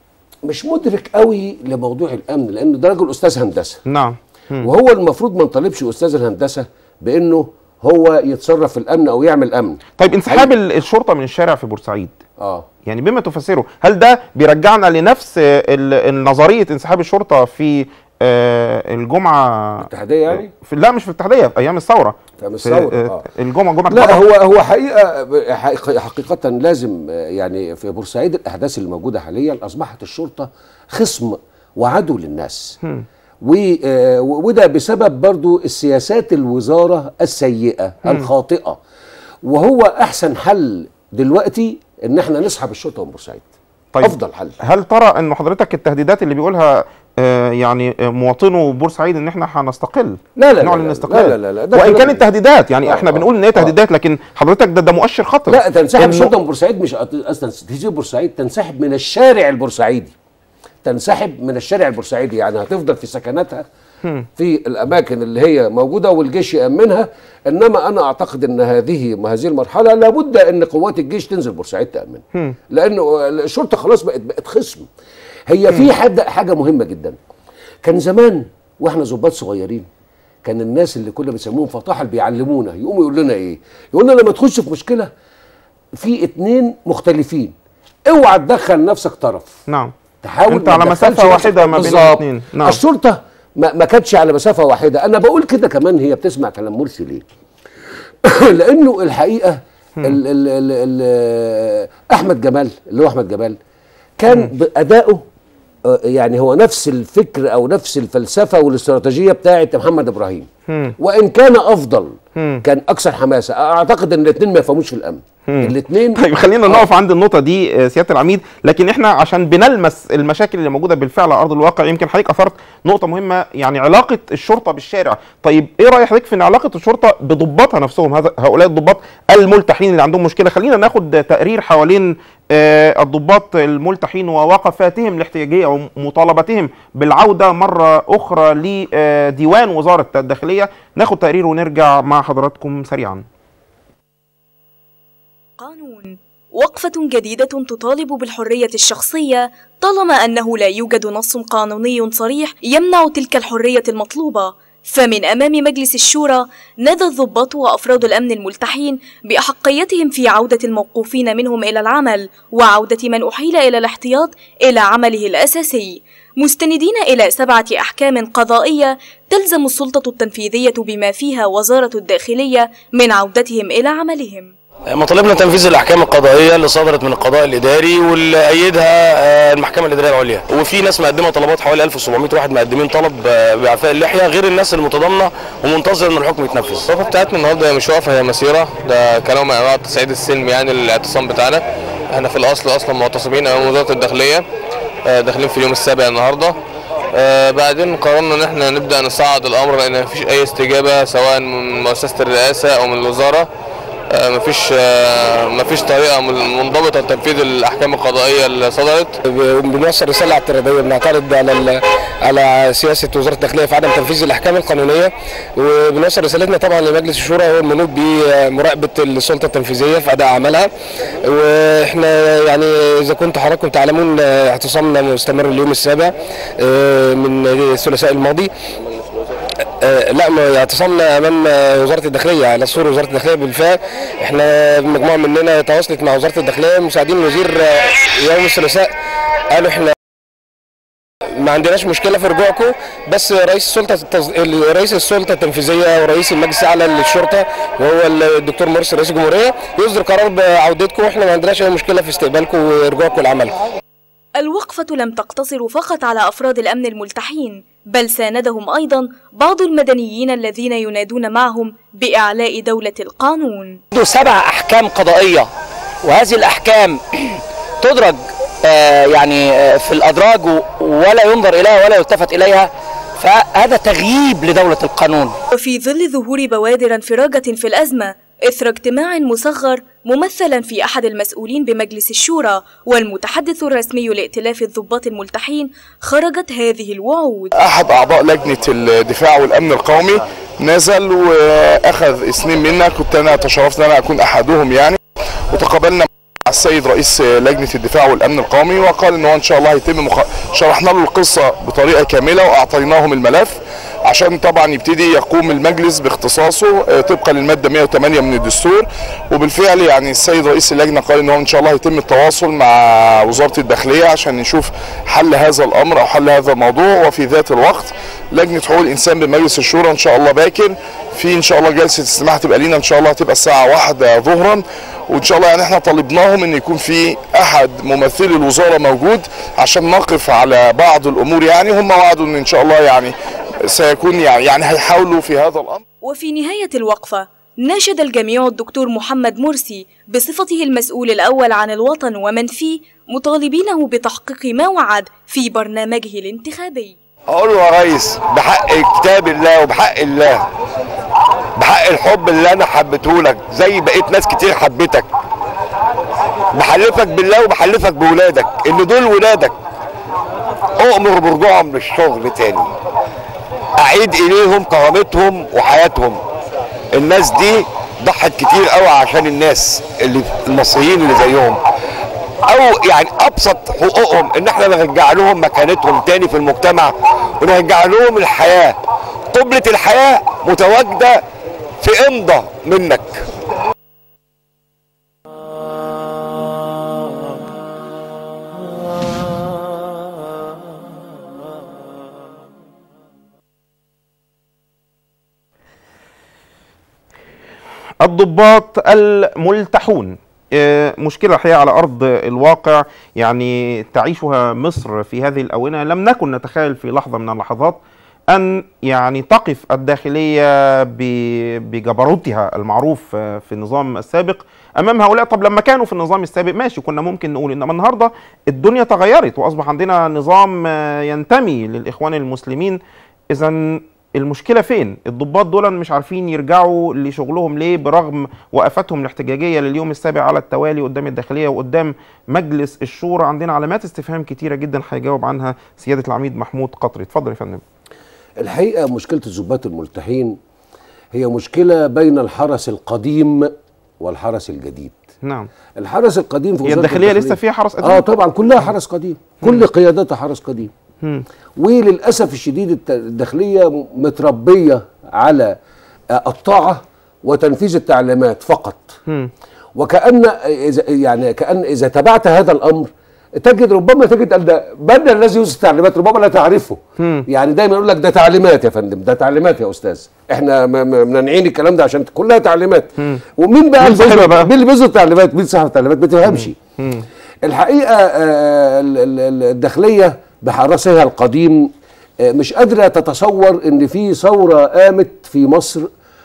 مش مدرك قوي لموضوع الأمن لأن ده راجل أستاذ هندسة. نعم. وهو المفروض ما نطالبش أستاذ الهندسة بإنه هو يتصرف في الأمن أو يعمل أمن. طيب انسحاب ال- الشرطة من الشارع في بورسعيد. آه. يعني بما تفسره هل ده بيرجعنا لنفس نظرية انسحاب الشرطة في آه، الجمعة الاتحاديه يعني؟ في لا مش في الاتحاديه في أيام الثورة. في أيام الثورة، آه، آه. الجمعة جمعة لا. هو هو حقيقة حقيقة- حقيقة لازم يعني في بورسعيد الأحداث اللي موجودة حاليا أصبحت الشرطة خصم وعدو للناس. آه، وده بسبب برضو السياسات الوزارة السيئة الخاطئة. وهو أحسن حل دلوقتي إن إحنا نسحب الشرطة من بورسعيد. طيب. أفضل حل. هل ترى إن حضرتك التهديدات اللي بيقولها يعني آه، مواطنو بورسعيد إن إحنا هنستقل. لا لا نعلن لا لا الاستقلال لا لا لا ده وإن كانت تهديدات يعني آه، إحنا آه، بنقول إن هي آه. تهديدات لكن حضرتك ده ده مؤشر خطر. لا تنسحب الشرطه من بورسعيد مش أصلا تهجير بورسعيد تنسحب من الشارع البورسعيدي. تنسحب من الشارع البورسعيدي يعني هتفضل في سكناتها في الأماكن اللي هي موجودة والجيش يأمنها. إنما أنا أعتقد إن هذه هذه المرحلة لابد إن قوات الجيش تنزل بورسعيد تأمن. لأنه الشرطة خلاص بقت بقت خصم. هي في حد حاجة مهمة جدا. كان زمان وإحنا ظباط صغيرين كان الناس اللي كنا بنسميهم فطاحل بيعلمونا يقوموا يقول لنا إيه؟ يقول لنا لما تخش في مشكلة في اتنين مختلفين. اوعى تدخل نفسك طرف. نعم. تحاول انت على مسافة واحدة ما بين. الاثنين نعم. الشرطه ما, ما كانتش على مسافة واحدة. أنا بقول كده كمان هي بتسمع كلام مرسي ليه لأنه الحقيقة ال ال ال ال أحمد جمال اللي هو أحمد جمال كان بأدائه يعني هو نفس الفكر أو نفس الفلسفة والاستراتيجية بتاعه محمد إبراهيم. وإن كان أفضل كان أكثر حماسة. أعتقد إن الاثنين ما يفهموش في الأمن. الاثنين طيب خلينا نقف عند النقطة دي آه، سيادة العميد. لكن إحنا عشان بنلمس المشاكل اللي موجودة بالفعل على أرض الواقع يمكن حضرتك أثرت نقطة مهمة يعني علاقة الشرطة بالشارع. طيب إيه رأي حضرتك في إن علاقة الشرطة بضباطها نفسهم هذا هؤلاء الضباط الملتحين اللي عندهم مشكلة؟ خلينا ناخد تقرير حوالين آه، الضباط الملتحين ووقفاتهم الاحتجاجية ومطالبتهم بالعودة مرة أخرى لديوان وزارة الداخلية. ناخد تقرير ونرجع مع حضراتكم سريعا. قانون. وقفة جديدة تطالب بالحرية الشخصية طالما أنه لا يوجد نص قانوني صريح يمنع تلك الحرية المطلوبة. فمن أمام مجلس الشورى نادى الضباط وأفراد الأمن الملتحين بأحقيتهم في عودة الموقوفين منهم إلى العمل وعودة من أحيل إلى الاحتياط إلى عمله الأساسي. مستندين إلى سبعة أحكام قضائية تلزم السلطة التنفيذية بما فيها وزارة الداخلية من عودتهم إلى عملهم. مطالبنا تنفيذ الأحكام القضائية اللي صدرت من القضاء الإداري واللي ايدها آه، المحكمة الإدارية العليا. وفي ناس مقدمة طلبات حوالي 1700 واحد مقدمين طلب آه، باعفاء اللحية غير الناس المتضامنة ومنتظر إن الحكم يتنفذ. الوقفه بتاعتنا النهارده مش وقفه هي مسيرة. ده كنوع من انواع السلمي يعني للاعتصام بتاعنا. إحنا في الأصل أصلا معتصمين أمام وزارة الداخلية آه، داخلين في اليوم السابع النهارده. بعدين قررنا إن إحنا نبدأ نصعد الأمر لأن مفيش أي استجابة سواء من مؤسسة الرئاسة أو من الوزارة. مفيش آه، مفيش طريقة من- منضبطة لتنفيذ الأحكام القضائية اللي صدرت. بنوصل رسالة اعتراضية بنعترض على على سياسة وزارة الداخلية في عدم تنفيذ الأحكام القانونية. وبنوصل رسالتنا طبعا لمجلس الشورى هو المنوط بمراقبة السلطة التنفيذية في أداء عملها. وإحنا يعني إذا كنتم حضراتكم تعلمون آه، اعتصامنا مستمر اليوم السابع آه، من الثلاثاء الماضي. آه، لا ما اعتصامنا أمام آه، وزارة الداخلية على سور وزارة الداخلية بالفعل. إحنا مجموعة مننا تواصلت مع وزارة الداخلية مساعدين الوزير آه، يوم الثلاثاء. قالوا إحنا ما عندناش مشكلة في رجوعكم بس رئيس السلطة التز... رئيس السلطة التنفيذية ورئيس المجلس الأعلى للشرطة وهو الدكتور مرسي رئيس الجمهورية يصدر قرار بعودتكم. وإحنا ما عندناش أي مشكلة في استقبالكم ورجوعكم لعملكم. الوقفة لم تقتصر فقط على أفراد الأمن الملتحين. بل ساندهم أيضا بعض المدنيين الذين ينادون معهم بإعلاء دولة القانون. سبع أحكام قضائية وهذه الأحكام تدرج آه، يعني آه، في الأدراج و- ولا ينظر إليها ولا يلتفت إليها. فهذا تغييب لدولة القانون. وفي ظل ظهور بوادر انفراجة في الأزمة إثر اجتماع مصغر ممثلا في أحد المسؤولين بمجلس الشورى والمتحدث الرسمي لائتلاف الضباط الملتحين خرجت هذه الوعود. أحد أعضاء لجنة الدفاع والأمن القومي نزل وأخذ اثنين منا كنت أنا تشرفت أن أنا أكون أحدهم يعني وتقابلنا السيد رئيس لجنة الدفاع والأمن القومي وقال ان هو إن شاء الله هيتم مخ... شرحنا له القصة بطريقة كاملة وأعطيناهم الملف عشان طبعا يبتدي يقوم المجلس باختصاصه آه، طبقا للمادة 108 من الدستور. وبالفعل يعني السيد رئيس اللجنة قال ان هو إن شاء الله هيتم التواصل مع وزارة الداخلية عشان نشوف حل هذا الأمر أو حل هذا الموضوع. وفي ذات الوقت لجنة حقوق الإنسان بمجلس الشورى إن شاء الله باكر في إن شاء الله جلسة استماع هتبقى لينا إن شاء الله هتبقى الساعة واحدة ظهرا. وإن شاء الله يعني إحنا طالبناهم إن يكون في أحد ممثلي الوزارة موجود عشان نقف على بعض الأمور يعني هم وعدوا إن ان شاء الله يعني سيكون يعني يعني هيحاولوا في هذا الأمر. وفي نهاية الوقفة ناشد الجميع الدكتور محمد مرسي بصفته المسؤول الأول عن الوطن ومن فيه مطالبينه بتحقيق ما وعد في برنامجه الانتخابي. أقول له يا ريس بحق كتاب الله وبحق الله بحق الحب اللي أنا حبيته لك زي بقيت ناس كتير حبيتك. بحلفك بالله وبحلفك بولادك إن دول ولادك. أؤمر برجوعهم للشغل تاني. أعيد إليهم كرامتهم وحياتهم. الناس دي ضحت كتير قوي عشان الناس اللي المصريين اللي زيهم. أو يعني أبسط حقوقهم إن إحنا نرجع لهم مكانتهم تاني في المجتمع ونرجع لهم الحياة. قبلة الحياة متواجدة في امضى منك. الضباط الملتحون. آه، مشكلة الحقيقة على أرض الواقع يعني تعيشها مصر في هذه الأونة. لم نكن نتخيل في لحظة من اللحظات أن يعني تقف الداخلية بجبروتها المعروف آه، في النظام السابق أمام هؤلاء. طب لما كانوا في النظام السابق ماشي كنا ممكن نقول إنما النهاردة الدنيا تغيرت وأصبح عندنا نظام آه، ينتمي للإخوان المسلمين. إذا المشكلة فين؟ الضباط دول مش عارفين يرجعوا لشغلهم ليه برغم وقفتهم الاحتجاجية لليوم السابع على التوالي قدام الداخلية وقدام مجلس الشورى عندنا علامات استفهام كتيرة جدا هيجاوب عنها سيادة العميد محمود قطري. اتفضل يا فندم. الحقيقة مشكلة الضباط الملتحين هي مشكلة بين الحرس القديم والحرس الجديد. نعم. الحرس القديم في هي الداخلية لسه فيها حرس قديم؟ آه طبعا كلها حرس قديم. كل قياداتها حرس قديم. وللأسف الشديد الداخلية متربية على آه، الطاعة وتنفيذ التعليمات فقط. مم. وكأن إذا يعني كأن إذا تبعت هذا الأمر تجد ربما تجد ده بل الذي يوصي التعليمات؟ ربما لا تعرفه. يعني دايما يقول لك ده تعليمات يا فندم ده تعليمات يا أستاذ. إحنا م- م- منعنين الكلام ده عشان كلها تعليمات. ومين بقى اللي بقى؟ مين اللي بيصدر التعليمات مين صاحب التعليمات؟ ما تفهمش. الحقيقة آه، ال- ال- ال- الداخلية بحرسها القديم آه، مش قادرة تتصور إن في ثورة قامت في مصر